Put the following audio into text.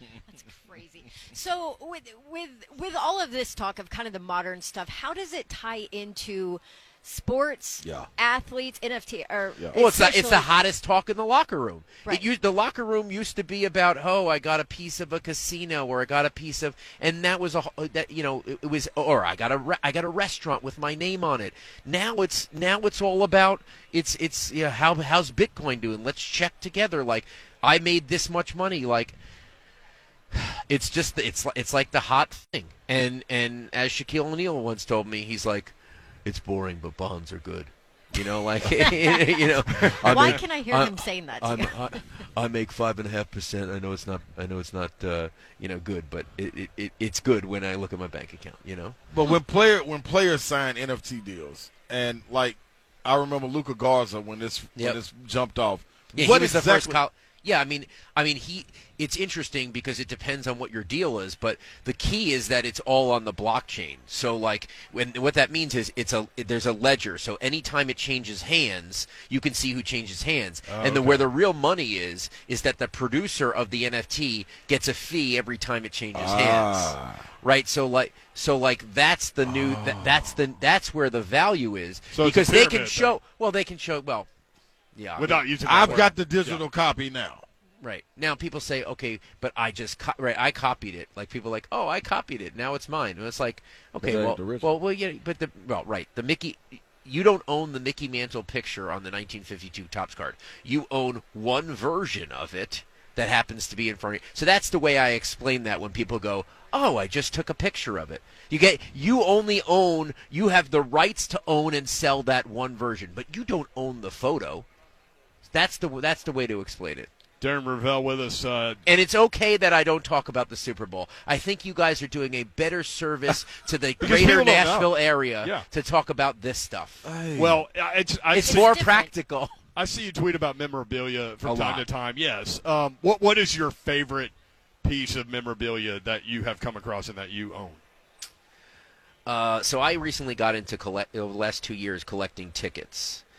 That's crazy. So with with with all of this talk of kind of the modern stuff, how does it tie into sports, Yeah. athletes, NFT, or Yeah. Well, it's the, it's the hottest talk in the locker room. Right. It used, the locker room used to be about, oh, I got a piece of a casino, or I got a piece of, and that was a uh, that you know it, it was, or I got a re- I got a restaurant with my name on it. Now it's now it's all about it's it's yeah how how's Bitcoin doing? Let's check together. Like I made this much money. Like it's just it's it's like the hot thing. And and as Shaquille O'Neal once told me, he's like, it's boring, but bonds are good. You know, like you know. I Why make- can I hear I- him saying that? To I'm, you? I, I make five and a half percent. I know it's not. I know it's not. Uh, you know, good, but it, it, it it's good when I look at my bank account. You know. But when player when players sign NFT deals, and like I remember Luka Garza when this Yep. when this jumped off. Yeah, what he was the exactly, first. Col- yeah, I mean, I mean, he. It's interesting because it depends on what your deal is, but the key is that it's all on the blockchain. So, like, when what that means is it's a there's a ledger. So anytime it changes hands, you can see who changes hands. and the okay. where the real money is is that the producer of the NFT gets a fee every time it changes hands. Ah. Right, so like, so like that's the new. That, that's the that's where the value is So because they can show. thing. Well, they can show. Well, yeah. I mean- Without using that I've word. got the digital copy now. Right. Now people say, okay, but I just co- right, I copied it. Like people are like, oh, I copied it. Now it's mine. And it's like, okay, well, well, well, yeah, but the well, right, the Mickey. You don't own the Mickey Mantle picture on the 1952 Topps card. You own one version of it that happens to be in front of you. So that's the way I explain that when people go, "Oh, I just took a picture of it." You get you only own you have the rights to own and sell that one version, but you don't own the photo. That's the that's the way to explain it. Darren Rovell with us. Uh, And it's okay that I don't talk about the Super Bowl. I think you guys are doing a better service to the greater people don't know. Nashville area Yeah. to talk about this stuff. well, it's, I it's see, more different. practical. I see you tweet about memorabilia from A time lot. to time. Yes. Um, what What is your favorite piece of memorabilia that you have come across and that you own? Uh, so I recently got into collect over the last two years collecting tickets,